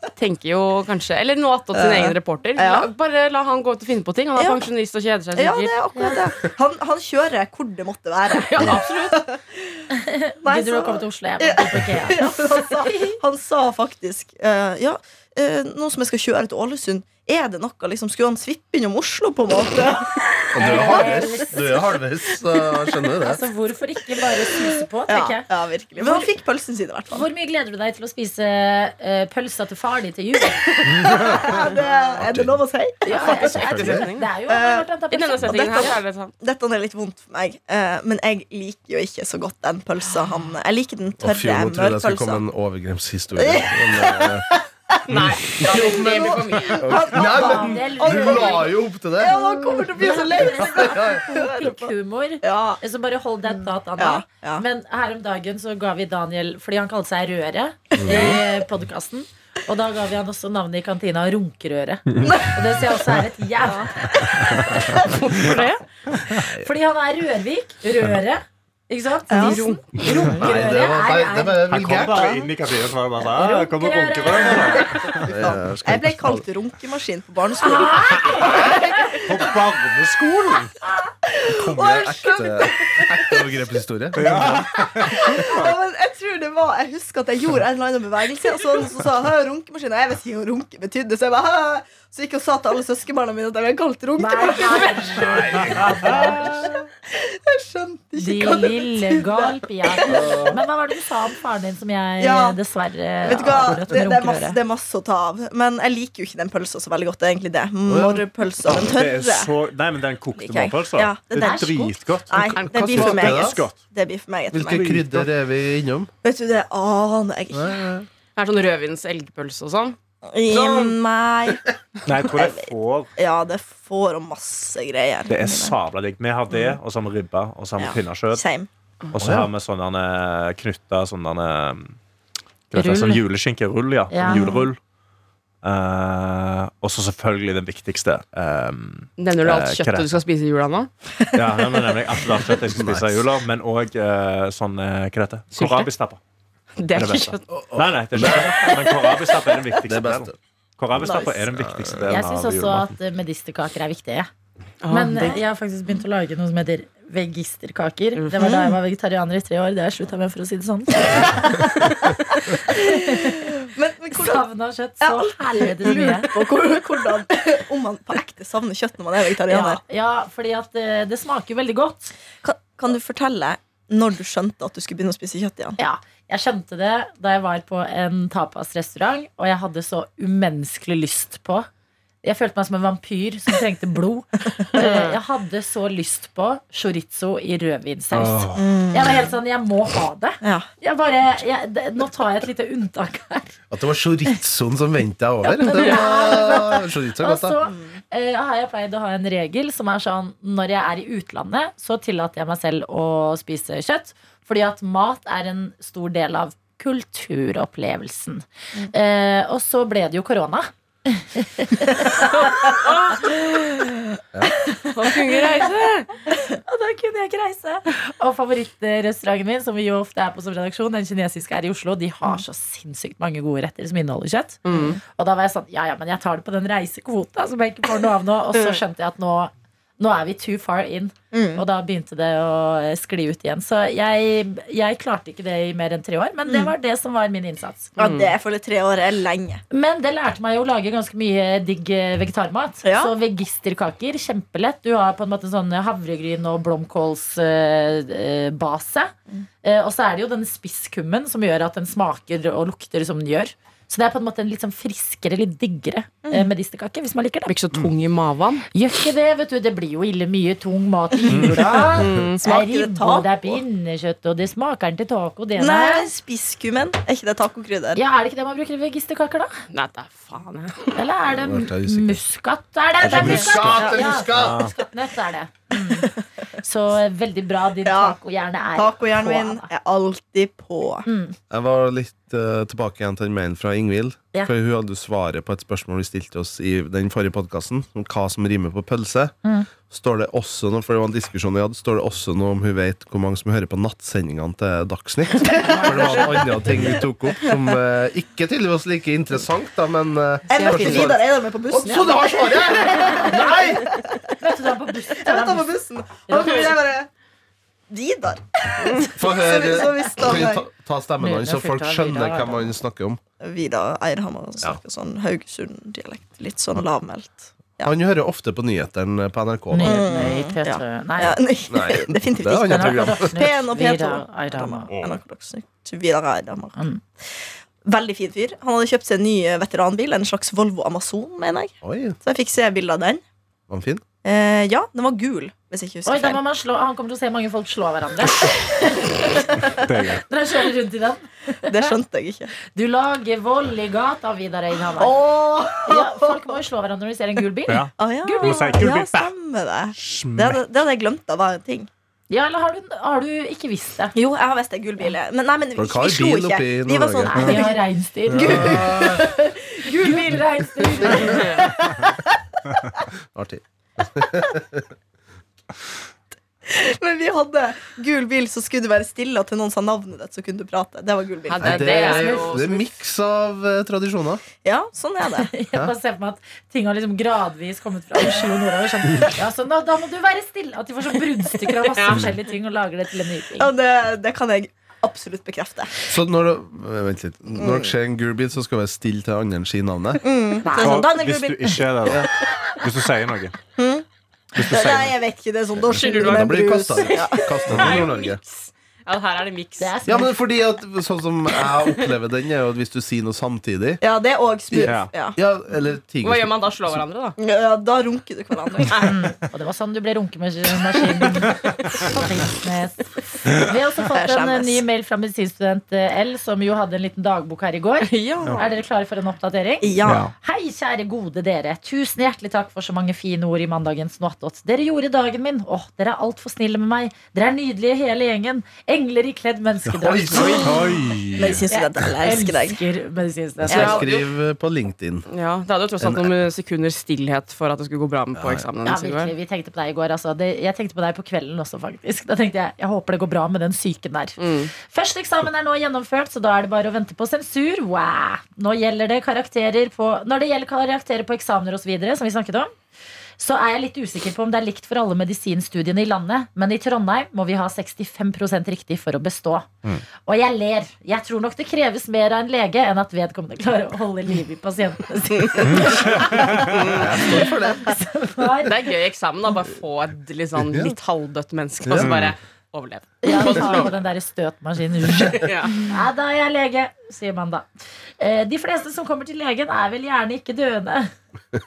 Tenker jo kanskje Eller nå attåt sin egen reporter. Eh, Ja. La, bare la han gå ut og finne på ting. Han er Ja. pensjonist og kjeder seg Ja, det sikkert. er akkurat det. Han, han kjører hvor det måtte være. Ja, absolutt. Gidder du Nei, å så- komme til Oslo? Jeg må på IKEA. ja, men han, sa, han sa faktisk eh, Ja, eh, nå som jeg skal kjøre til Ålesund, er det noe liksom, Skulle han svippe innom Oslo, på en måte? Og du er halvveis, du er halvveis, så jeg skjønner jo det. Altså hvorfor ikke bare snuse på, Ja, tenker jeg ja virkelig. Men han fikk pølsen sin, i hvert fall. Hvor mye gleder du deg til å spise uh, pølsa til far din til jul? Er det, er det lov å si? Ja, jeg, jeg, jeg, Selvfølgelig. det er jo rart at han tar I denne pølsa. settingen her så er det sånn. Dette er litt vondt for meg, eh, men jeg liker jo ikke så godt den pølsa han Jeg liker den Og fy, tørre altså. nå trodde jeg det skulle komme mørpølsa. en overgrepshistorie. Men, eh, Nei, da blir det blir for Nei, mye. men Det er du la jo opp til det. Ja, nå kommer det til å bli så lei pikkhumor. Ja. Så bare hold den thought, Anna. Mm. Ja, ja. Men her om dagen så ga vi Daniel Fordi han kalte seg Røret Mm. i podkasten. Og da ga vi han også navnet i kantina Runkerøret. Og det ser jeg også er et jævla Hvorfor det? Fordi han er Rørvik. Røret. Ikke sant? Ja. Nissen. Nei, det var, nei, det Runkerøret er, er var Han kom vulgært. bare inn i kantina og så var det bare sånn «Ah, Kommer runkerøret? Ja, skal Jeg ble ikke- kalt runkemaskin på barneskolen. På barneskolen? Kom med ekte, ekte overgrepshistorie. Ja, men jeg tror det var Jeg husker at jeg gjorde en eller annen bevegelse, og så, så sa jeg runkemaskin. Og jeg vet ikke hva runke betydde, så jeg bare «Hæ?» Så gikk jeg og sa til alle søskenbarna mine at jeg ble kalt runkemaskin. Jeg skjønte De ikke hva det lille galp jeg Men hva var det du sa om faren din som jeg Ja. dessverre Vet du hva, avbrøt det, med det, er masse, runkerøret? det er masse å ta av. Men jeg liker jo ikke den pølsa så veldig godt. Det er egentlig det. Morrpølsa. Den Det er tørre. så, nei, men den kokte Liker jeg. morpølsa. Ja, det det er der. dritgodt. Nei, det blir for meg. ass. Godt. Det blir for meg etter Hvilke meg. krydder er vi innom? Vet du, det aner jeg ikke. Det er sånn rødvins-elgpølse og sånn. I meg Nei, jeg tror det er får. Ja, det får og masse greier. Det er sabla digg. Vi har det, og så har vi ribba, og så har Mm. vi Ja. pinnekjøtt. Same. Og så har vi sånn eh, sånne knutta sånne um, hva heter det, Rull. Sånn juleskinkerull, ja. Ja. Sånn julerull. Eh, og så selvfølgelig den viktigste. Um, Nevner du alt Eh, kjøttet krem. du skal spise i jula nå? ja, den er nemlig absolutt alt kjøtt jeg skal spise i jula, men òg sånn eh, Hva heter det? Sylte? Korabistappa. Det er Det ikke beste. kjøtt. Nei, nei, det er ikke det. Men korabistappa er den viktigste Det beste. delen. Korabistappa Nice. er den viktigste Jeg delen syns av også julematen. at eh, medisterkaker er viktige. Ah, Men det- eh, jeg har faktisk begynt å lage noe som heter vegisterkaker. Det var da jeg var vegetarianer i tre år. Det har jeg slutta med, for å si det sånn. Men, men hvordan, Savna kjøtt så jeg har helvetes mye. alltid lurt på hvor- hvordan Om man på ekte savner kjøtt når man er Ja, vegetarianer. ja, fordi at eh, det smaker jo veldig godt. Kan, kan du fortelle når du skjønte at du skulle begynne å spise kjøtt igjen? Ja, jeg skjønte det da jeg var på en tapasrestaurant, og jeg hadde så umenneskelig lyst på Jeg følte meg som en vampyr som trengte blod. Eh, Jeg hadde så lyst på chorizo i rødvinsaus. Jeg var helt sånn Jeg må ha det. Ja. Jeg bare, jeg, det. Nå tar jeg et lite unntak her. At det var chorizoen som vendte deg over. Det var chorizo er Og godt, så da. eh, har jeg pleid å ha en regel som er sånn Når jeg er i utlandet, så tillater jeg meg selv å spise kjøtt. Fordi at mat er en stor del av kulturopplevelsen. Eh, og så ble det jo korona. Å kunne reise! Og da kunne jeg ikke reise. Og favorittrestauranten min, som vi jo ofte er på som redaksjon, den kinesiske er i Oslo. De har så sinnssykt mange gode retter som inneholder kjøtt. Mm. Og da var jeg sånn, ja ja, men jeg tar det på den reisekvota som jeg ikke får noe av nå. Og så skjønte jeg at nå, nå er vi too far in. Og da begynte det å eh, skli ut igjen. Så jeg, jeg klarte ikke det i mer enn tre år, men det var det som var min innsats. Ja, det er for de tre år er lenge. Men det lærte meg jo å lage ganske mye digg eh, vegetarmat. Ja. Så vegisterkaker, kjempelett. Du har på en måte sånn havregryn og blomkålsbase. Mm. Eh, og så er det jo den spisskummen som gjør at den smaker og lukter som den gjør. Så det er på en måte en litt sånn friskere, litt diggere Mm. eh, medisterkake, hvis man liker Blir det. ikke så tung i maven. Gjør ikke det, vet du. Det blir jo ille mye tung mat i jula. Mm. det Smaker er det ribbe, taco? og det er pinnekjøtt, og det smaker den til taco, det der. Nei, spisskummen. Er ikke det tacokrydder? Ja, er det ikke det man bruker i vegisterkaker, da? Nei, det er faen, jeg. Eller er Nå ble det jeg usikker. muskat? Er det, det er Altså, Muskat, det er Ja, muskat! muskatnøtt er det. Mm. Så veldig bra din Ja. tacohjerne er Tacohjernen på, min Anna. er alltid på. Jeg var litt eh, tilbake igjen til den mailen fra Ingvild. Ja. For hun hadde jo svaret på et spørsmål vi stilte oss i den forrige podkasten, om hva som rimer på pølse. Står det også noe, for det var en diskusjon vi hadde, står det også noe om hun vet hvor mange som hører på nattsendingene til Dagsnytt? For det var en annen ting vi tok opp som eh, ikke tydeligvis like interessant, da, men eh, Jeg møtte kanskje svaret- Vidar Eidar med på Å, bussen. så du har svaret! Nei! Møtte du ham på bussen? Jeg møtte han på bussen. Og da kom jeg bare Vidar. Så Få vi- så høre. vi står Kan vi der. ta, ta stemmen hans, så folk skjønner hvem han snakker om? Vidar Eidhammer snakker sånn Haugesund-dialekt. Litt sånn lavmælt. Ja. Han hører ofte på nyhetene på NRK. Da. Nyhetene i P2. Nei, Mm. Ja, nei, Nei, definitivt det er ikke. annet NRK program. Dagsnytt, P1 og P2. Vidar Eidhammer. NRK Dagsnytt. Vidar Eidhammer. Veldig fin fyr. Han hadde kjøpt seg en ny eh, veteranbil, en slags Volvo Amazon, mener jeg. Oi, Så jeg fikk se bilde av den. var han fin? Eh, ja, den var gul. Hvis jeg ikke Oi, da husker feil. må man slå, Han kommer til å se mange folk slå hverandre. Det er greit. Dere kjører rundt i den. Det skjønte jeg ikke. Du lager vold i gata, Vidar Øyhammer. Ja, folk må jo slå hverandre når de ser en gul bil. Ja. Å Ah, ja. Du må si gul ja, bil. stemmer det. Det Smekk. hadde, det hadde jeg glemt av en ting. Ja, eller har du, har du ikke visst det? Jo, jeg har visst det er gul bil. Men, nei, men vi, Folk har vi slo bil ikke. oppi Vi var Nord-Norge. sånn Nei, vi har reinsdyr. Gul bil, reinsdyr. Artig. Men vi hadde gul bil, så skulle du være stille, og til noen sa navnet ditt, så kunne du prate. Det var gul bil. Ja, Nei, det, det er er jo Det er miks av eh, tradisjoner. Ja, sånn er det. Jeg bare ser for meg at ting har liksom gradvis kommet fra Oslo og nordover. Sånn. Ja, så nå, da må du være stille! At de får sånn bruddstykker av masse forskjellige ting og lager det til en ny ting. Og det, det kan jeg absolutt bekrefte. Så når det, eh, vent litt. Når det skjer en gul bil, så skal det være stille til andre enn si navnet. Så det er sånn, da er det gul Hvis du bil. ikke er det, da. Hvis du sier noe. Hvis du sier Nei, noe. jeg vet ikke. Det er sånn, da skylder du Da meg blir det brus. kasta ut. liksom. Ja. Kastet ut i Det er jo Nord-Norge. miks. Ja, her er det miks. Det er Ja, smart. men fordi at Sånn som jeg opplever den, er jo at hvis du sier noe samtidig ja, det er òg Ja. smooth. Ja. Ja, eller tiger Hva gjør man da? Slår hverandre, da? Ja, da runker du hverandre. Og det var sånn du ble runkemaskinen. På Finnsnes. Vi har også fått en eh, ny mail fra medisinstudent eh, L, som jo hadde en liten dagbok her i går. Er dere klare for en oppdatering? Ja. Hei, kjære gode dere. Tusen hjertelig takk for så mange fine ord i mandagens Noatot. Dere gjorde dagen min. Åh, dere er altfor snille med meg. Dere er nydelige hele gjengen. Engler i kledd menneskedrakt. Oi! Medisinstudent, jeg elsker deg. medisinstudent. Så jeg Ja. skriver på LinkedIn. Ja, Det hadde jo tross alt noen sekunder stillhet for at det skulle gå bra med på eksamen. Ja, virkelig, Vi tenkte på deg i går. Altså. Det, jeg tenkte på deg på kvelden også, faktisk. Da tenkte Jeg jeg håper det går bra med den syken der. Første eksamen er nå gjennomført, så da er det bare å vente på sensur. Wow. Nå gjelder det karakterer på, når det gjelder karakterer på eksamener osv., som vi snakket om, så er jeg litt usikker på om det er likt for alle medisinstudiene i landet, men i Trondheim må vi ha 65 riktig for å bestå. Og jeg ler. Jeg tror nok det kreves mer av en lege enn at vedkommende klarer å holde liv i pasientene sine. Så var Det er gøy eksamen. da, Bare få et litt, sånn, Ja. litt halvdødt menneske, og så bare overleve. Ja, ta på den der støtmaskinen. Ja. Nei, da er jeg lege, sier man da. Eh, De fleste som kommer til legen, er vel gjerne ikke døende.